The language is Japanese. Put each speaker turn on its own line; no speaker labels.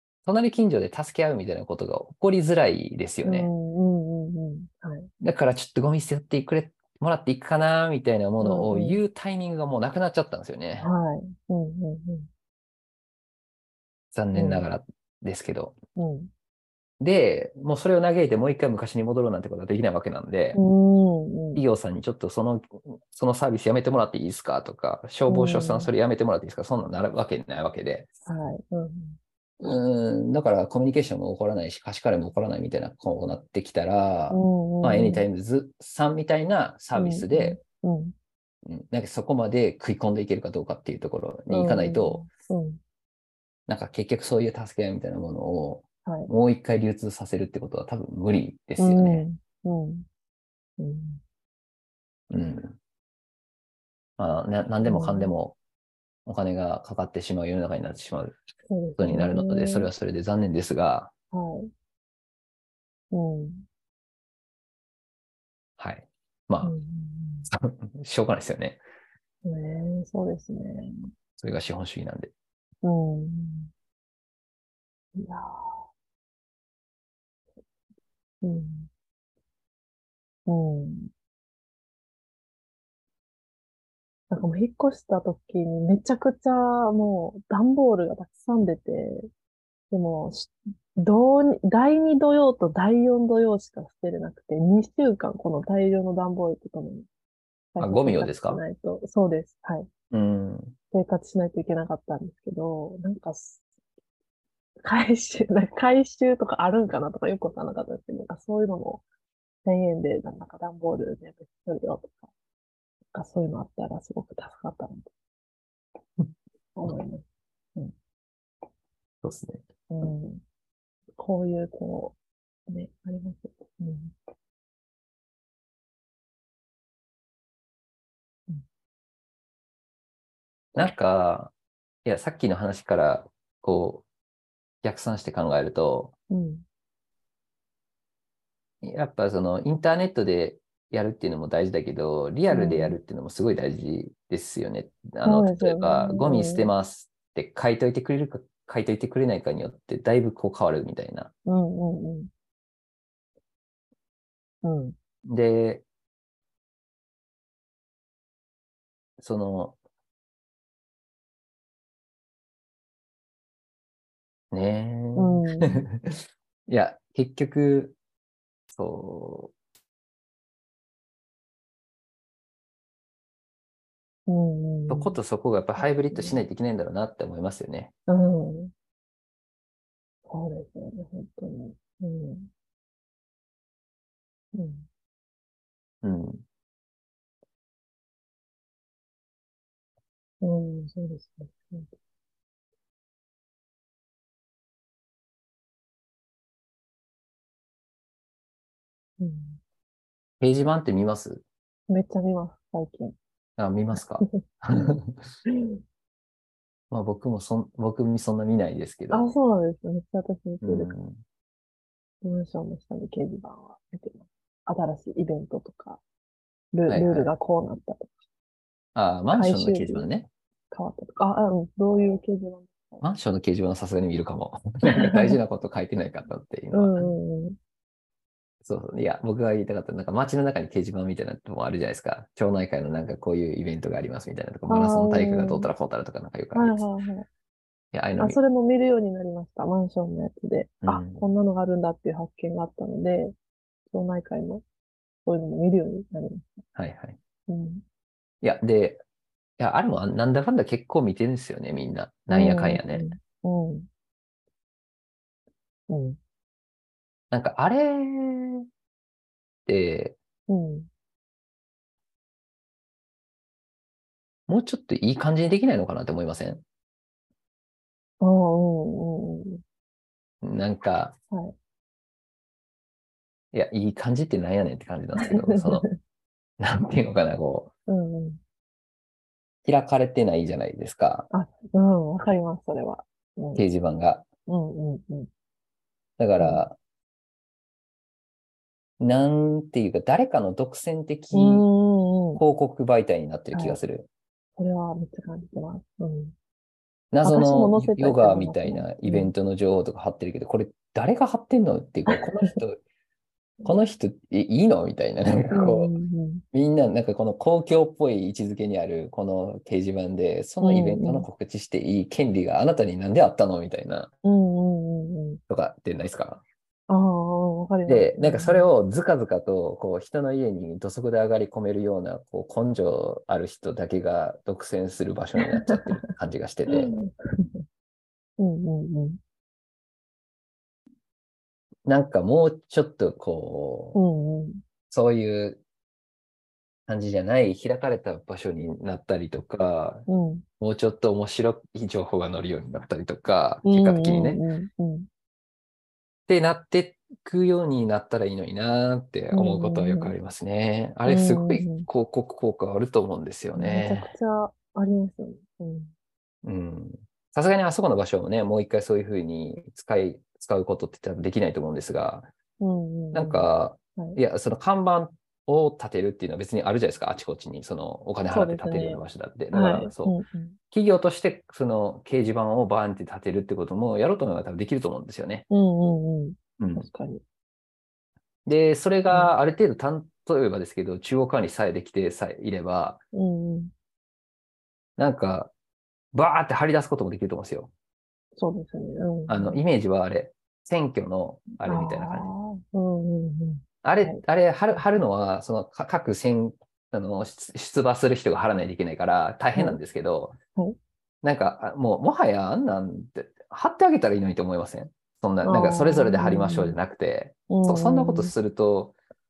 隣近所で助け合うみたいなことが起こりづらいですよね。
うんうん。
だからちょっとゴミ捨ててくれ、もらっていくかな、みたいなものを
うんうん
言うタイミングがもうなくなっちゃったんですよね。
はい。うんうん
残念ながらですけど。
うん。うん。
で、もうそれを嘆いてもう一回昔に戻ろうなんてことはできないわけなんで、
うんうん。
企業さんにちょっとその、そのサービスやめてもらっていいですかとか、消防署さ
うん
んそれやめてもらっていいですかそんなんなるわけないわけで。
はい。うん
うーん、だからコミュニケーションも起こらないし、貸し借りも起こらないみたいな、こうなってきたら、
うん。
まあ、エニタイムズさんみたいなサービスで、
うん。
うんなんかそこまで食い込んでいけるかどうかっていうところに行かないと、
うん。
なんか結局そういう助け合いみたいなものを
はい。
もう一回流通させるってことは多分無理ですよね。
うん。うん。うん。
うん。まあ、な何でもかんでもお金がかかってしまう世の中になってしまうことになるので、
ね
それはそれで残念ですが、
はい。うん。
はい。ま
うん
あ、しょうがないですよね。
うんねえ、そうですね。
それが資本主義なんで。
うん。いやーうん。うん。なんかもう引っ越した時にめちゃくちゃもう段ボールがたくさん出て、でも、し土に第2土曜と第4土曜しか捨てれなくて、2週間この大量の段ボールとともに。
あゴミをですか？
しないとそうです。はい。
うん。
生活しないといけなかったんですけど、なんかす、回収、なんか回収とかあるんかなとかよくわからなかったんですけど、なんかそういうのも1000円でなんか段ボール全部引き取るよとか、かそういうのあったらすごく助かったなと思います。
そうですね。
うん。こういう、こう、ね、ありますよ。うん。
なんか、いや、さっきの話から、こう、逆算して考えると、
うん。
やっぱそのインターネットでやるっていうのも大事だけど、リアルでやるっていうのもすごい大事ですよね。あの、
そうですよね
例えば、ゴミ捨てますって書いといてくれるか、書いといてくれないかによって、だいぶこう変わるみたいな。
うん、うん、うん。うん。
で、その、ねえ。
うん。
いや、結局、そ
うう
う、
ん。
そことそこがやっぱハイブリッドしないといけないんだろうなって思いますよね。
うん。そうですよね、本当に。うん。うん。
うん。
うん、そうですね。うんうん。
掲示板って見ます？
めっちゃ見ます、最近。
あ、見ますか？まあ僕もそん、僕そんな見ないですけど。
あ、そうなんですよ。めっちゃ私見て
う
る。
ん。
文章の下に掲示板は見てます。新しいイベントとか、ル
はいはい
ルールがこうなったとか、
あ、マンションの掲示板ね。
変わったとか、あ、あうん、どういう掲示板
マンションの掲示板はさすがに見るかも。なんか大事なこと書いてないかったっていう
う
のは。
んうんうん。
そうそう。いや、僕が言いたかった、なんか街の中に掲示板みたいなのもあるじゃないですか。町内会のなんかこういうイベントがありますみたいなとか、マラソン大会がどうたらこうたらとかなんかよくあ
はい
るやつ。い
はいはい。
や、ああいうの
あ、
見
それも見るようになりました。マンションのやつで。あ
うん、
こんなのがあるんだっていう発見があったので、町内会のそういうのも見るようになりまし
はいはい。
た。うん。
いや、で、いや、あれもなんだかんだ結構見てるんですよね、みんな。なんやかんやね。
うん。うん。うん。
なんかあれって、
うん。
もうちょっといい感じにできないのかなって思いません？
うん。うん。うん。
なんか、
はい。
いや、いい感じってなんやねんって感じなんですけど、その、なんていうのかな、こう、
うんうん。
開かれてないじゃないですか。
うん、わかります、それは。うん。
掲示板が。
うんうんうん。
だから、なんていうか、誰かの独占的
うん
広。告媒体になってる気がする。
これはめっちゃ感じてます。うん。
謎のヨガみたいなイベントの情報とか貼ってるけど、これ誰が貼ってんのっていうか、この人、この人、えいいのみたいな、なんかこう、
うんうん
みんな、なんかこの公共っぽい位置づけにあるこの掲示板で、そのイベントの告知していい権利があなたになんであったのみたいな、
うんうんうんうん。
とかってないですか？
ああ。
で、なんかそれをずかずかと、こう、人の家に土足で上がり込めるような、こう、根性ある人だけが独占する場所になっちゃってる感じがしてて、
うんうんうん。
なんかもうちょっとこう、
うんうん。
そういう感じじゃない開かれた場所になったりとか、
うん。
もうちょっと面白い情報が載るようになったりとか、結果的にね、っ
うんうんうん
てなってくようになったらいいのになーって思うことはよくありますね。あれすごい
うんうん
広告効果あると思うんですよ
うん。めちゃ
ね。
くちゃありますよね。うん。
うん。さすがにあそこの場所もね、もう一回そういうふうに使い、使うことって多分できないと思うんですが、
うんうん。
なん、か、
はい
いや、その看板を立てるっていうのは別にあるじゃないですか、あちこちに、そのお金払って立てるような場所だって。だか
はい。
ら、そう、
うんうん
企業としてその掲示板をバーンって立てるってこともやろうと思えば多分できると思うんですよね。
うんうんうん。
うん、
確かに。
で、それがある程度、例えばですけど、中央管理さえできてさえいれば、
うんうん。
なんか、バーって張り出すこともできると思うんですよ。
そうですね。うん。
あの、イメージはあれ、選挙のあれみたいな感じ。
じ。うんうんうん。
あれ、
はい
あれ、貼る、貼るのは、その、か各選、あの、出出馬する人が貼らないといけないから大変なんですけど、
はい
なんか、あもう、もはやあんなんて、貼ってあげたらいいのにと思いません？そんな、なんか、それぞれで貼りましょうじゃなくて、
うん
そそんなことすると、